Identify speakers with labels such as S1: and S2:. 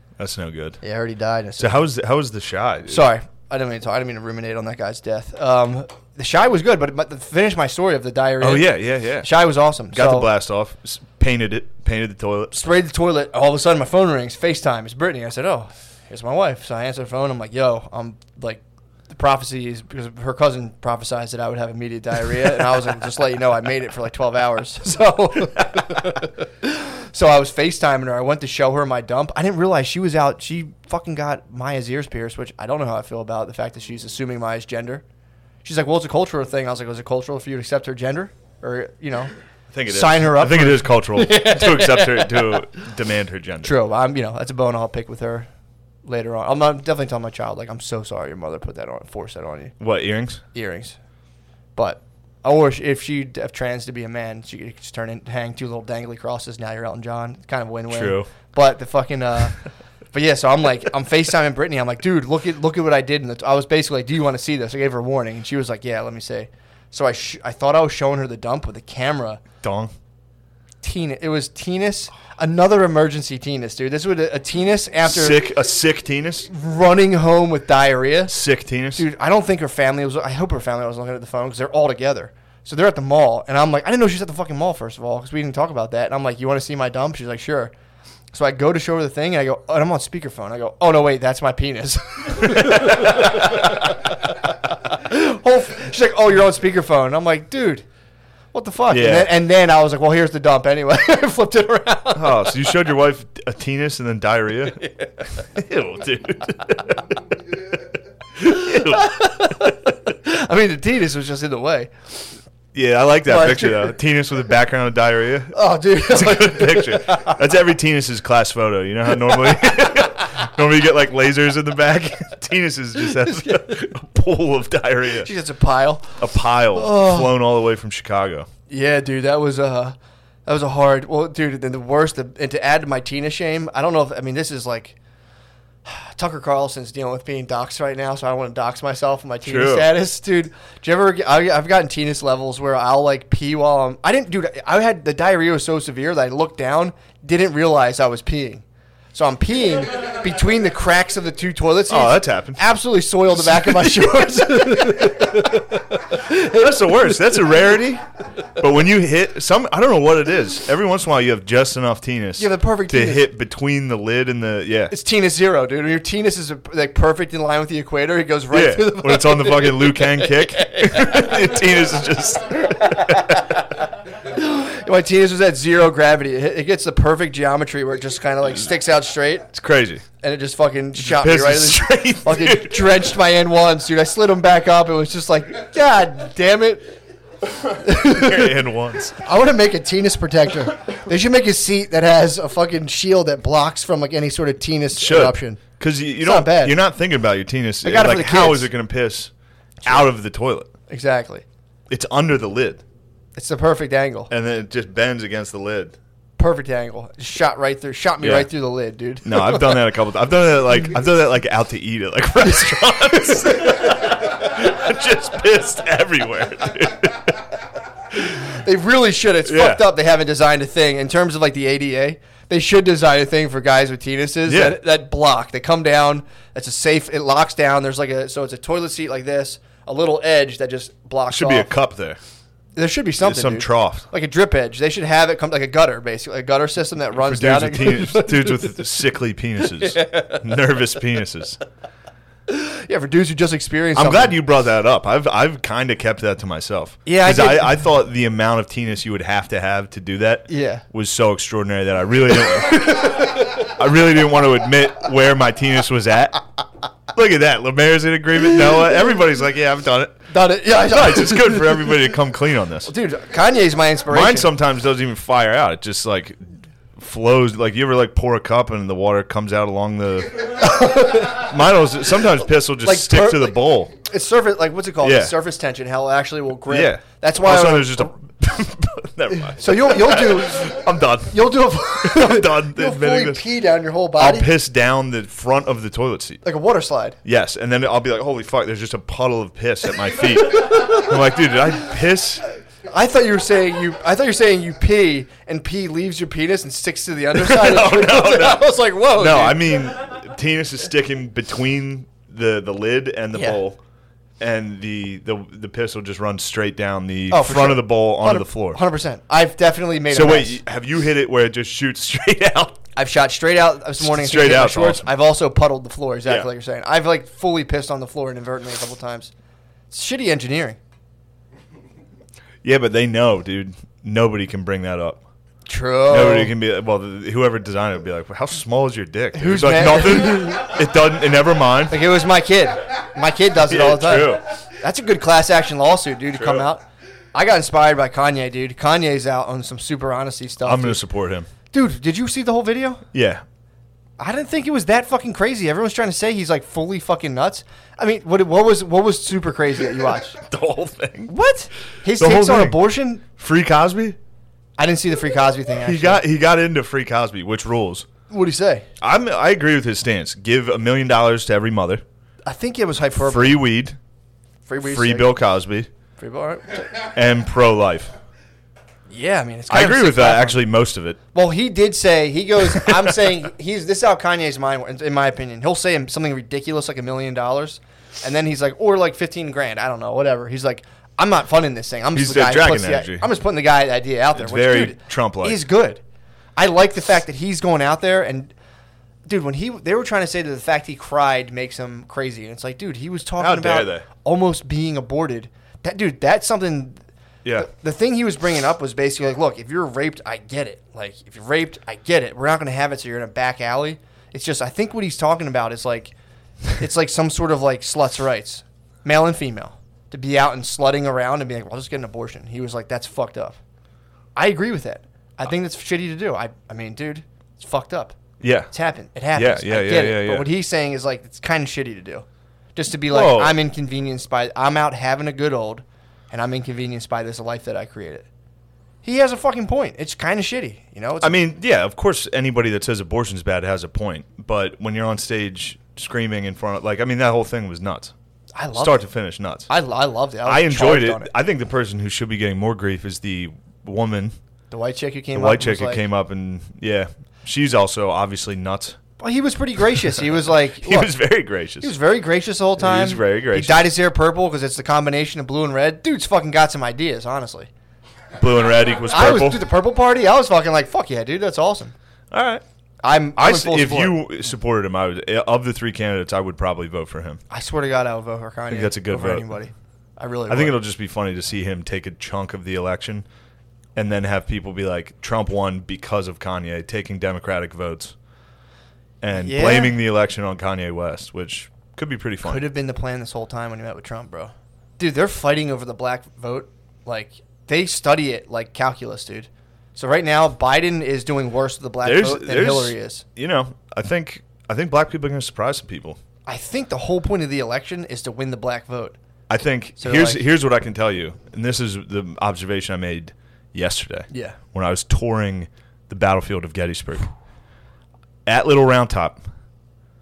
S1: That's no good.
S2: Yeah, I already died. And
S1: Uh. So how was the, how was the shy? dude?
S2: Sorry, I didn't mean to. Talk, I didn't mean to ruminate on that guy's death. Um, the shy was good, but, but to finish my story of the diarrhea.
S1: Oh yeah, yeah, yeah.
S2: shy was awesome.
S1: Got the
S2: So-
S1: blast off. s- Painted it. Painted the toilet.
S2: sprayed the toilet. All of a sudden, my phone rings. FaceTime. It's Brittany. I said, "Oh, here's my wife." So I answer the phone. I'm like, "Yo, I'm like." The prophecy is because her cousin prophesied that I would have immediate diarrhea, and I was like, just let you know, I made it for like 12 hours. So, so I was FaceTiming her. I went to show her my dump. I didn't realize she was out. She fucking got Maya's ears pierced, which I don't know how I feel about the fact that she's assuming Maya's gender. She's like, well, it's a cultural thing. I was like, was it cultural for you to accept her gender, or you know?
S1: I think it is.
S2: Sign her up
S1: I think
S2: for
S1: it is cultural to accept her to demand her gender.
S2: True. I'm, you know, that's a bone I'll pick with her later on. I'm, I'm definitely telling my child, like, I'm so sorry your mother put that on, forced that on you.
S1: What earrings?
S2: Earrings. But, or sh- if she d- if trans to be a man, she could just turn and hang two little dangly crosses. Now you're Elton John. It's kind of win win.
S1: True.
S2: But the fucking, uh, but yeah, so I'm like, I'm FaceTiming Brittany. I'm like, dude, look at look at what I did. And I was basically like, do you want to see this? I gave her a warning. And she was like, yeah, let me see. So I, sh- I thought I was showing her the dump with the camera.
S1: Dong.
S2: Teen- it was Tennis, another emergency Tennis, dude. This was a, a Tennis after
S1: Sick. A sick penis.
S2: running home with diarrhea.
S1: Sick penis.
S2: Dude, I don't think her family was. I hope her family was looking at the phone because they're all together. So they're at the mall, and I'm like, I didn't know she was at the fucking mall first of all because we didn't talk about that. And I'm like, you want to see my dump? She's like, sure. So I go to show her the thing, and I go, oh, and I'm on speakerphone. I go, oh no, wait, that's my penis. Whole f- she's like, oh, you're on speakerphone. And I'm like, dude, what the fuck?
S1: Yeah.
S2: And, then, and then I was like, well, here's the dump anyway. I flipped it around.
S1: Oh, so you showed your wife a penis and then diarrhea? Ew, dude. Ew.
S2: I mean, the penis was just in the way.
S1: Yeah, I like that
S2: But-
S1: picture though. Penis with a background of diarrhea.
S2: Oh, dude.
S1: That's a good picture. That's every Tennis's class photo. You know how normally normally you get like lasers in the back. Tennis's just has a, pool of diarrhea,
S2: She gets a pile.
S1: a pile
S2: Oh.
S1: flown all the way from Chicago.
S2: Yeah, dude, that was uh that was a hard. Well, dude, then the worst. The, and to add to my Tina shame, I don't know if I mean this is like Tucker Carlson's dealing with being doxxed right now, so I don't want to dox myself and my Tina
S1: True.
S2: status, dude. Do you ever? get- I, I've gotten Tina's levels where I'll like pee while I'm. I didn't, dude. I had the diarrhea was so severe that I looked down, didn't realize I was peeing. So I'm peeing between the cracks of the two toilet seats.
S1: Oh, that's happened.
S2: Absolutely soiled the back of my shorts.
S1: That's the worst. That's a rarity. But when you hit some, I don't know what it is. Every once in a while, you have just enough tennis.
S2: You have the perfect
S1: to
S2: tennis.
S1: hit between the lid and the yeah.
S2: It's tennis zero, dude. When your tennis is like perfect in line with the equator, it goes right
S1: yeah,
S2: through the.
S1: when it's on the fucking Liu Kang kick, tennis is just
S2: My tennis was at zero gravity. It, hit- it gets the perfect geometry where it just kind of like sticks out straight,
S1: it's crazy.
S2: and it just fucking shot me
S1: Pisses
S2: right. in the-
S1: straight,
S2: Fucking
S1: dude.
S2: drenched my N ones, dude. I slid them back up. It was just like, God damn it!
S1: and once.
S2: I want to make a tennis protector. They should make a seat that has a fucking shield that blocks from like any sort of tennis
S1: Should
S2: eruption.
S1: because you, you
S2: not
S1: don't
S2: bad.
S1: you're not thinking about your penis.
S2: I got it for
S1: like
S2: the
S1: how
S2: kids.
S1: is it going to piss out of the toilet?
S2: Exactly.
S1: It's under the lid,
S2: It's the perfect angle.
S1: and then it just bends against the lid.
S2: Perfect angle. Shot right through. Shot me
S1: Yeah.
S2: right through the lid, dude.
S1: No, I've done that a couple. Times. I've done that like I've done that like out to eat at like restaurants. just pissed everywhere. Dude.
S2: They really should. It's
S1: Yeah.
S2: fucked up. They haven't designed a thing in terms of like the ADA. They should design a thing for guys with penises
S1: Yeah.
S2: that, that block. They come down. That's a safe. It locks down. There's like a so it's a toilet seat like this, a little edge that just blocks.
S1: Should be a
S2: off.
S1: cup there.
S2: There should be something.
S1: some
S2: dude.
S1: trough.
S2: Like a drip edge. They should have it come like a gutter, basically a gutter system that
S1: For
S2: runs
S1: dudes
S2: down.
S1: with,
S2: and-
S1: penis, dudes with sickly penises, nervous penises.
S2: yeah, for dudes who just experienced.
S1: I'm
S2: something.
S1: glad you brought that up. I've I've kind of kept that to myself.
S2: Yeah, I
S1: 'Cause
S2: did.
S1: I, I thought the amount of tennis you would have to have to do that.
S2: Yeah.
S1: was so extraordinary that I really didn't. I really didn't want to admit where my tennis was at. Look at that, Lemaire's in agreement. Noah, everybody's like, yeah, I've done it.
S2: Done it. Yeah, I-
S1: It's nice. It's good for everybody to come clean on this.
S2: Dude, Kanye's my inspiration.
S1: Mine sometimes doesn't even fire out. It just like flows. Like you ever like pour a cup and the water comes out along the. Mine will sometimes piss will just
S2: Like
S1: stick
S2: per-
S1: to the
S2: like-
S1: bowl.
S2: It's surface like what's it called?
S1: Yeah.
S2: It's surface tension. Hell, it actually will grip.
S1: Yeah,
S2: That's why
S1: Also,
S2: I
S1: there's just a Never mind.
S2: So you'll you'll do
S1: I'm done.
S2: you'll do a
S1: I'm done
S2: You'll
S1: admitting
S2: fully
S1: this.
S2: pee down your whole
S1: I'll
S2: body
S1: piss down the front of the toilet seat.
S2: like a water slide.
S1: Yes, and then I'll be like, "Holy fuck!" There's just a puddle of piss at my feet. I'm like, "Dude, did I piss?"
S2: I thought you were saying you. I thought you were saying you pee and pee leaves your penis and sticks to the underside.
S1: No,
S2: and
S1: no, no.
S2: I was like,
S1: No,
S2: whoa. dude.
S1: I mean, penis is sticking between the the lid and the
S2: Yeah.
S1: bowl, and the the the piss will just run straight down the
S2: Oh, for
S1: front
S2: sure.
S1: of the bowl onto the floor.
S2: Hundred percent. I've definitely made.
S1: So
S2: a
S1: wait,
S2: mess.
S1: you- have you hit it where it just shoots straight out?
S2: I've shot straight out this morning.
S1: Straight
S2: through my
S1: out,
S2: shorts.
S1: awesome.
S2: I've also puddled the floor, exactly
S1: Yeah.
S2: like you're saying. I've like fully pissed on the floor inadvertently a couple times. It's shitty engineering.
S1: Yeah, but they know, dude. Nobody can bring that up.
S2: True.
S1: Nobody can be well. the- Whoever designed it would be like, "How small is your dick?" dude?" It's
S2: Who's
S1: like
S2: ma-
S1: nothing? it doesn't. It never mind.
S2: Like it was my kid. My kid does it
S1: Yeah,
S2: all the time.
S1: true.
S2: That's a good class action lawsuit, dude, to come out. I got inspired by Kanye, dude. Kanye's out on some super honesty stuff.
S1: I'm gonna
S2: dude.
S1: support him.
S2: dude, did you see the whole video?
S1: Yeah,
S2: I didn't think it was that fucking crazy. Everyone's trying to say he's like fully fucking nuts. I mean, what what was what was super crazy that you watched?
S1: the whole thing.
S2: what? His
S1: The whole
S2: takes on
S1: thing.
S2: abortion?
S1: Free Cosby.
S2: I didn't see the free Cosby thing. Actually.
S1: He got he got into Free Cosby, which rules.
S2: What do you say?
S1: I'm I agree with his stance. Give a million dollars to every mother.
S2: I think it was hyperbole.
S1: Free weed.
S2: free, weed
S1: Free
S2: stick.
S1: Bill Cosby
S2: Free bill. all right.
S1: and pro life.
S2: Yeah, I mean, it's.
S1: I
S2: kind of a
S1: agree
S2: sick
S1: with that.
S2: platform.
S1: Actually, most of it.
S2: Well, he did say he goes. I'm saying he's this is how Kanye's mind works, in my opinion. He'll say something ridiculous like a million dollars, and then he's like, or like fifteen grand. I don't know, whatever. He's like, I'm not funding this thing. I'm
S1: He's
S2: just
S1: the
S2: the guy who
S1: dragon
S2: puts the-
S1: energy.
S2: I'm just putting the guy idea out there.
S1: It's
S2: which,
S1: very
S2: dude,
S1: Trump-like.
S2: He's good. I like the fact that he's going out there and. Dude, when he they were trying to say that the fact he cried makes him crazy, and it's like, dude, he was talking
S1: How dare
S2: about
S1: they.
S2: almost being aborted. That dude, that's something
S1: Yeah.
S2: the, the thing he was bringing up was basically like, look, if you're raped, I get it. Like, if you're raped, I get it. We're not going to have it, so you're in a back alley. It's just, I think what he's talking about is like, it's like some sort of like sluts' rights, male and female, to be out and slutting around and be like, well, I'll just get an abortion. He was like, that's fucked up. I agree with that. I think that's shitty to do. I, I mean, dude, it's fucked up.
S1: Yeah.
S2: It's happened. It happens.
S1: yeah,
S2: I
S1: yeah,
S2: get
S1: yeah,
S2: it.
S1: yeah.
S2: But what he's saying is like it's kind of shitty to do, just to be like
S1: Whoa.
S2: I'm inconvenienced by I'm out having a good old, and I'm inconvenienced by this life that I created. He has a fucking point. It's kind of shitty, you know. It's
S1: I mean, yeah, of course, anybody that says abortion's bad has a point. But when you're on stage screaming in front of, like, I mean, that whole thing was nuts.
S2: I love
S1: Start
S2: it.
S1: to finish, nuts.
S2: I, I loved it. I, was
S1: I enjoyed
S2: charged
S1: it.
S2: on
S1: I think the person who should be getting more grief is the woman,
S2: The white chick who came.
S1: the
S2: up
S1: white
S2: and
S1: chick
S2: was
S1: who
S2: like-
S1: came up and yeah, she's also obviously nuts.
S2: Well, he was pretty gracious. He was like,
S1: He
S2: look,
S1: was very gracious.
S2: He was very gracious the whole time.
S1: was very gracious.
S2: He dyed his hair purple because it's the combination of blue and red. Dude's fucking got some ideas, honestly.
S1: Blue and red equals
S2: I was
S1: purple.
S2: dude, the purple party. I was fucking like, fuck yeah, dude, that's awesome.
S1: All right.
S2: I'm.
S1: I
S2: I'm in
S1: s-
S2: full
S1: if
S2: support.
S1: you supported him, I would. Of the three candidates, I would probably vote for him.
S2: I swear to God, I would vote for Kanye. I
S1: think that's a good
S2: over
S1: vote.
S2: Anybody, I really.
S1: I think
S2: would.
S1: it'll just be funny to see him take a chunk of the election, and then have people be like, "Trump won because of Kanye taking Democratic votes," and
S2: Yeah.
S1: blaming the election on Kanye West, which could be pretty
S2: could
S1: funny.
S2: have been the plan this whole time when you met with Trump, bro. Dude, they're fighting over the black vote. Like they study it like calculus, dude. So right now, Biden is doing worse with the black vote than Hillary is.
S1: You know, I think I think black people are going to surprise some people.
S2: I think the whole point of the election is to win the black vote.
S1: I think
S2: So,
S1: here's
S2: like-
S1: here's what I can tell you, and this is the observation I made yesterday.
S2: Yeah.
S1: when I was touring the battlefield of Gettysburg at Little Round Top,